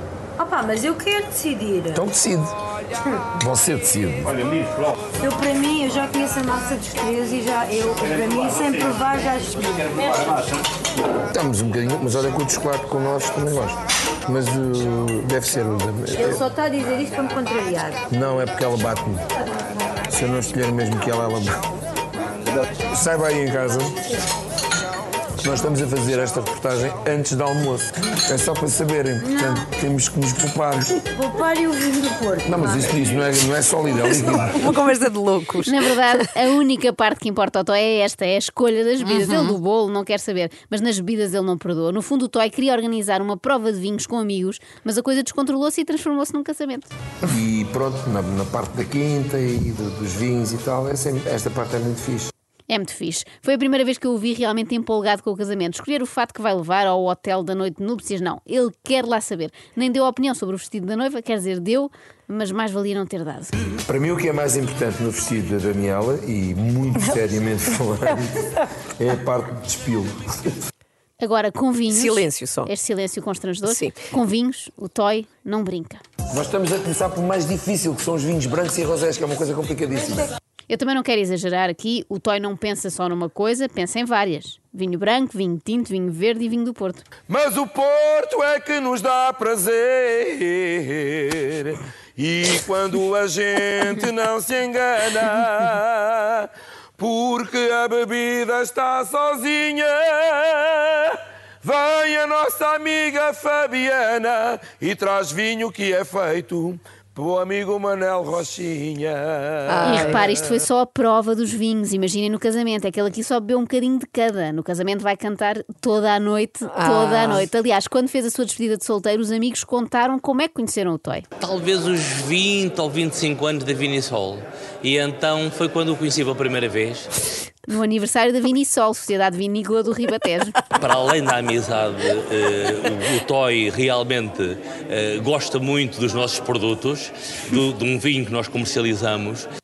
Opa, mas eu quero decidir. Então decide. Você decide. Eu, para mim, eu já conheço a massa dos três e já, eu, para mim, sem provar, já escolhi. Estamos um bocadinho, mas olha que o de chocolate com nós também gosto. Mas uh, deve ser o da. Ele só está a dizer isto para me contrariar. Não, é porque ela bate-me. Se eu não escolher mesmo que ela, ela bate. Saiba aí em casa. que Nós estamos a fazer esta reportagem antes do almoço. É só para saberem, portanto, temos que nos poupar. Poupar e o vinho do porco. Não, mas isto diz, não é, não é sólido, é líquido. Uma conversa de loucos. Na verdade, a única parte que importa ao Toy é esta, é a escolha das bebidas. Ele do bolo não quer saber, mas nas bebidas ele não perdoa. No fundo, o Toy queria organizar uma prova de vinhos com amigos, mas a coisa descontrolou-se e transformou-se num casamento. é. E pronto, na, na parte da quinta e do- dos vinhos e tal, é sempre- esta parte é muito fixe. É muito fixe. Foi a primeira vez que eu o vi realmente empolgado com o casamento. Escolher o fato que vai levar ao hotel da noite de núpcias, não. Ele quer lá saber. Nem deu opinião sobre o vestido da noiva, quer dizer, deu, mas mais valia não ter dado. Para mim, o que é mais importante no vestido da Daniela, e muito seriamente falando, é a parte de despilo. Agora, com vinhos. Silêncio só. Este silêncio constrangedor. Sim. Com vinhos, o Toy não brinca. Nós estamos a começar pelo mais difícil, que são os vinhos brancos e rosés, que é uma coisa complicadíssima. Eu também não quero exagerar aqui, o Toy não pensa só numa coisa, pensa em várias. Vinho branco, vinho tinto, vinho verde e vinho do Porto. Mas o Porto é que nos dá prazer. E quando a gente não se engana, porque a bebida está sozinha, vem a nossa amiga Fabiana e traz vinho que é feito pelo amigo Manel Rochinha. E repara, isto foi só a prova dos vinhos. Imaginem no casamento, é que ele aqui só bebeu um bocadinho de cada. No casamento vai cantar toda a noite, toda Ah. a noite. Aliás, quando fez a sua despedida de solteiro, os amigos contaram como é que conheceram o Toy. Talvez os 20 ou 25 anos da Vini Sol. E então foi quando o conheci pela primeira vez. No aniversário da Vinisol, Sociedade Vinícola do Ribatejo. Para além da amizade, eh, o, o Toy realmente eh, gosta muito dos nossos produtos, do- de um vinho que nós comercializamos.